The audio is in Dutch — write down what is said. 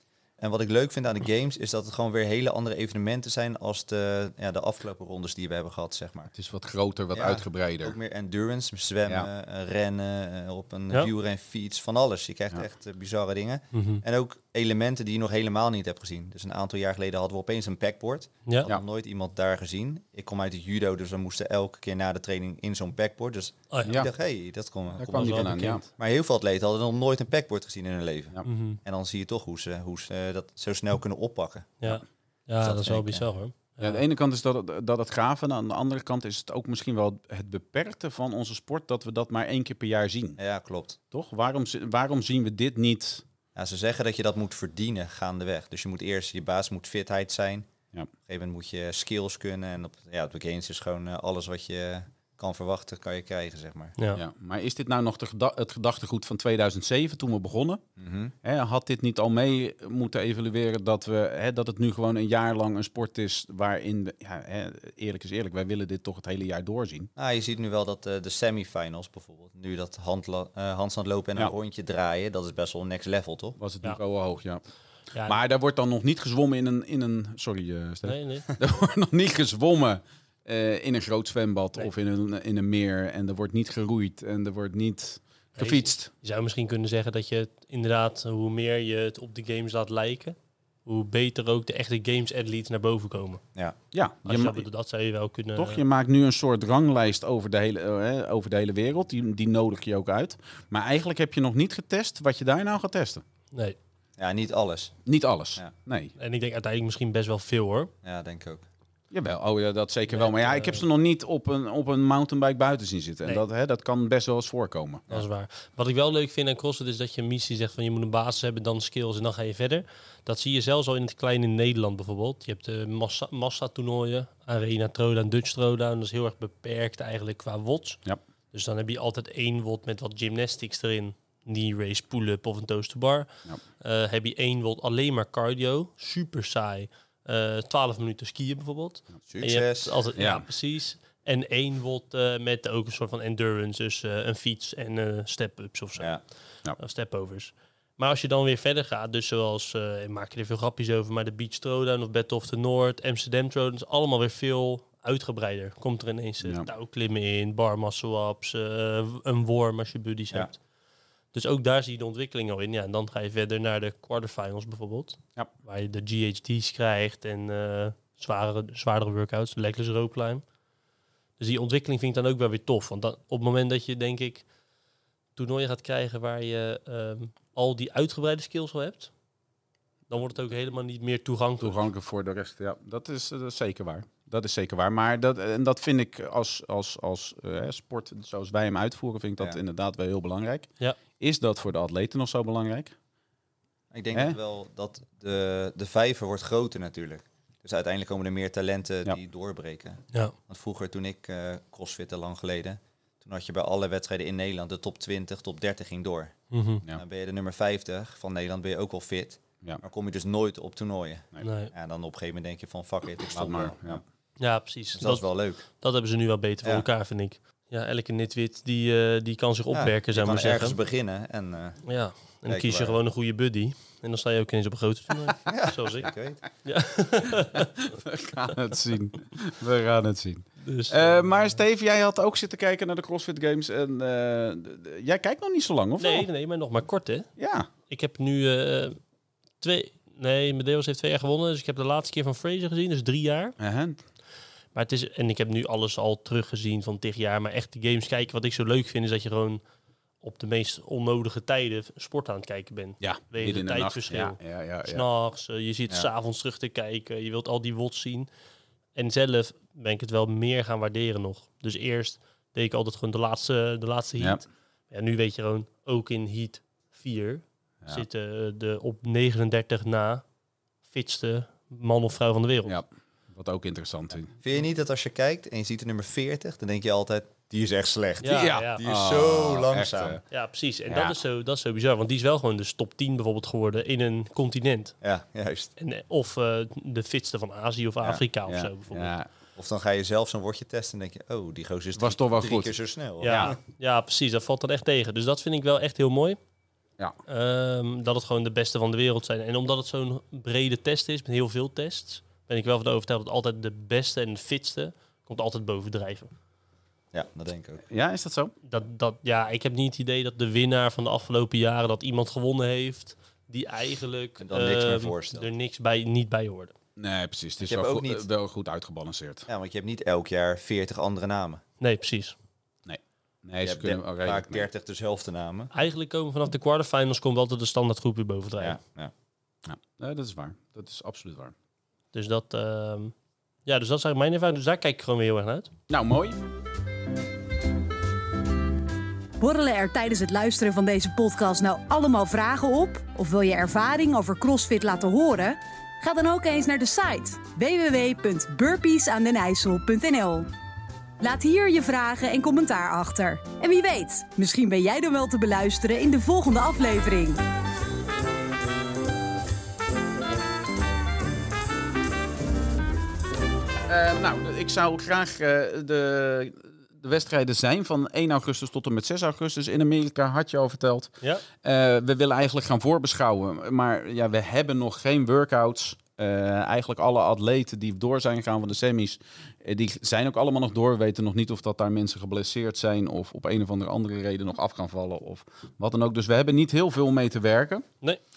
En wat ik leuk vind aan de games is dat het gewoon weer hele andere evenementen zijn als de, ja, de afgelopen rondes die we hebben gehad, zeg maar. Het is wat groter, wat Ja. uitgebreider. Ook meer endurance, zwemmen, Ja. eh, rennen, eh, op een Ja. wielrenfiets, van alles. Je krijgt Ja. echt eh, bizarre dingen. Mhm. En ook elementen die je nog helemaal niet hebt gezien. Dus een aantal jaar geleden hadden we opeens een backboard. Ja. Had nog nooit iemand daar gezien. Ik kom uit het judo, dus we moesten elke keer na de training in zo'n backboard. Dus Oh, ja. Ja. ik dacht, hey, dat komt. Daar komt kwam wel. die wel vandaan, ja. bekend. Maar heel veel atleten hadden nog nooit een backboard gezien in hun leven. Ja. Mhm. En dan zie je toch hoe ze, hoe ze eh, dat zo snel kunnen oppakken. ja. Dus ja, dat dat is wel vind ik, bizar hoor. Ja, aan de ene kant is dat, het- dat het gaaf en aan de andere kant is het ook misschien wel het beperkte van onze sport dat we dat maar één keer per jaar zien. Ja, klopt. Toch? Waarom, zi- waarom zien we dit niet? Ja, ze zeggen dat je dat moet verdienen gaandeweg. Dus je moet eerst, je baas moet fitheid zijn. Ja. Op een gegeven moment moet je skills kunnen. En op, ja, op de games is gewoon eh, alles wat je kan verwachten, kan je krijgen, zeg maar. Ja. Ja. Maar is dit nou nog de geda- het gedachtegoed van 2007 toen we begonnen? Mhm. Hè, had dit niet al mee moeten evalueren dat, we, hè, dat het nu gewoon een jaar lang een sport is waarin, we, ja, hè, eerlijk is eerlijk, wij willen dit toch het hele jaar doorzien. Nou, je ziet nu wel dat eh, de semifinals bijvoorbeeld, nu dat handla- eh, handstand lopen en Ja. een rondje draaien, dat is best wel next level, toch? Was het Ja. niveau al hoog, ja. Ja, Maar daar wordt dan nog niet gezwommen in een, in een sorry eh Stef. Nee, nee. daar wordt nog niet gezwommen eh, in een groot zwembad Nee. of in een, in een meer en er wordt niet geroeid en er wordt niet gefietst. Je zou misschien kunnen zeggen dat je het inderdaad, hoe meer je het op de games laat lijken, hoe beter ook de echte games athletes naar boven komen. Ja, Als je je ma- dat, bedoelt, dat zou je wel kunnen. Toch, je maakt nu een soort ranglijst over de hele, eh, hè, over de hele wereld. Die, die nodig je ook uit. Maar eigenlijk heb je nog niet getest wat je daar nou gaat testen. Nee. Ja, niet alles. Niet alles. Ja. Nee. En ik denk uiteindelijk misschien best wel veel hoor. Ja, denk ik ook. Jawel, oh, ja, dat zeker Met, wel. Maar ja, eh, ik heb ze nog niet op een, op een mountainbike buiten zien zitten. Nee. En dat, hè, dat kan best wel eens voorkomen. Dat is waar. Wat ik wel leuk vind aan CrossFit is dat je een missie zegt van je moet een basis hebben, dan skills en dan ga je verder. Dat zie je zelfs al in het kleine in Nederland bijvoorbeeld. Je hebt de massa, massa-toernooien, Arena Troda en Dutch Troda. En dat is heel erg beperkt eigenlijk qua wots. Ja. Dus dan heb je altijd één wot met wat gymnastics erin. knee race pull-up of een toast-to-bar. Ja. Eh, heb je één bijvoorbeeld alleen maar cardio, super saai. Eh 12 minuten skiën bijvoorbeeld. En je hebt Succes. altijd, ja. Ja. precies. En één bijvoorbeeld eh, met ook een soort van endurance, dus eh, een fiets en eh, step-ups of zo. Ja. Uh, stepovers. Maar als je dan weer verder gaat, dus zoals, eh, ik maak je er veel grapjes over, maar de Beach Throwdown of Battle of the North, Amsterdam Throwdown, is allemaal weer veel uitgebreider. Komt er ineens eh, Ja. touwklimmen in, bar muscle-ups, eh, een worm als je buddies Ja. hebt. Dus ook daar zie je de ontwikkeling al in. Ja, en dan ga je verder naar de quarterfinals bijvoorbeeld, Ja. waar je de GHD's krijgt en eh zware, zwaardere workouts, legless rope climb. Dus die ontwikkeling vind ik dan ook wel weer tof. Want dan, op het moment dat je, denk ik, toernooien gaat krijgen waar je ehm, al die uitgebreide skills al hebt, dan wordt het ook helemaal niet meer toegankelijk. Toegankelijk voor de rest, ja. Dat is, eh, dat is zeker waar. Dat is zeker waar. Maar dat, en dat vind ik als, als, als eh, sport, zoals wij hem uitvoeren, vind ik dat Ja. inderdaad wel heel belangrijk. Ja. Is dat voor de atleten nog zo belangrijk? Ik denk Hè? dat wel dat de, de vijver wordt groter natuurlijk. Dus uiteindelijk komen er meer talenten Ja. die doorbreken. Ja. Want vroeger, toen ik eh crossfitte lang geleden, toen had je bij alle wedstrijden in Nederland de top 20, top 30 ging door. Mhm. Ja. Dan ben je de nummer 50 van Nederland, ben je ook wel fit. Ja. Maar kom je dus nooit op toernooien. Nee. Nee. Ja, en dan op een gegeven moment denk je van, fuck it, ik Laat stop maar. wel. Ja. ja, precies. Dus dat, dat, is wel leuk. dat hebben ze nu wel beter Ja. voor elkaar, vind ik. Ja, elke nitwit die, eh, die kan zich opwerken, ja, zou ik maar maar ergens zeggen. beginnen en eh, Ja, en dan Kijk, kies je waar- gewoon een goede buddy. En dan sta je ook ineens op een grote toernooi, zoals ik. ik weet. We gaan het zien. We gaan het zien. Dus, Eh, maar Steve, jij had ook zitten kijken naar de CrossFit Games. En, eh, d- d- jij kijkt nog niet zo lang, of nee, wel? nee, nee, maar nog maar kort, hè. Ja. Ik heb nu eh, twee... Nee, Medeus heeft twee jaar gewonnen. Dus ik heb de laatste keer van Fraser gezien, dus drie jaar. Eh, Uh-huh. Maar het is, en ik heb nu alles al teruggezien van dit jaar. Maar echt de games kijken. Wat ik zo leuk vind, is dat je gewoon op de meest onnodige tijden sport aan het kijken bent. Ja, Wegen midden in de nacht. tijdverschil. Ja, ja, ja, ja. S'nachts, eh, je zit Ja. s'avonds terug te kijken. Je wilt al die wots zien. En zelf ben ik het wel meer gaan waarderen nog. Dus eerst deed ik altijd gewoon de laatste, de laatste heat. Ja. nu weet je gewoon, ook in heat 4 Ja. zitten eh, de op 39 na fitste man of vrouw van de wereld. Ja. Wat ook interessant is. Vind je niet dat als je kijkt en je ziet de nummer 40, dan denk je altijd, die is echt slecht. Ja, ja. Die is zo langzaam. Ah, echt, Ja, precies. En Ja. Dat, is zo, dat is zo bizar. Want die is wel gewoon de top 10 bijvoorbeeld geworden in een continent. Ja, juist. En, eh, of eh, de fitste van Azië of Afrika of ja, zo bijvoorbeeld. Ja. ja. Of dan ga je zelf zo'n woordje testen en denk je, oh, die gozer is Was toch wel drie goed. keer zo snel. Ja. precies. Dat valt dan echt tegen. Dus dat vind ik wel echt heel mooi. Ja. Ehm, dat het gewoon de beste van de wereld zijn. En omdat het zo'n brede test is, met heel veel tests, ben ik wel van overtuigd dat altijd de beste en de fitste komt altijd bovendrijven. Ja, dat denk ik ook. Ja, is dat zo? Dat, dat, ja, ik heb niet het idee dat de winnaar van de afgelopen jaren dat iemand gewonnen heeft die eigenlijk En dan niks meer ehm, voorstelt. er niks bij, niet bij hoorde. Nee, precies. Het is Ik heb wel, ook goed, niet- wel goed uitgebalanceerd. Ja, want je hebt niet elk jaar 40 andere namen. Nee, precies. Nee, je ze hebt kunnen de- wel redelijk- vaak 30 dezelfde namen. Eigenlijk komen vanaf de quarterfinals komt altijd de standaard groep weer bovendrijven. Ja, ja. Nee, Eh, dat is waar. Dat is absoluut waar. Dus dat, ehm, ja, dus dat is eigenlijk mijn ervaring. Dus daar kijk ik gewoon weer heel erg naar uit. Nou, mooi. Borrelen er tijdens het luisteren van deze podcast nou allemaal vragen op? Of wil je ervaring over CrossFit laten horen? Ga dan ook eens naar de site www.burpeesaandenijssel.nl Laat hier je vragen en commentaar achter. En wie weet, misschien ben jij dan wel te beluisteren in de volgende aflevering. Eh, nou, ik zou graag eh, de, de wedstrijden zijn van 1 augustus tot en met 6 augustus in Amerika, had je al verteld. Ja, Eh, we willen eigenlijk gaan voorbeschouwen, maar ja, we hebben nog geen workouts. Eh, eigenlijk alle atleten die door zijn gegaan van de semis, eh, die zijn ook allemaal nog door. We weten nog niet of dat daar mensen geblesseerd zijn of op een of andere andere reden nog af gaan vallen of wat dan ook. Dus we hebben niet heel veel mee te werken, nee.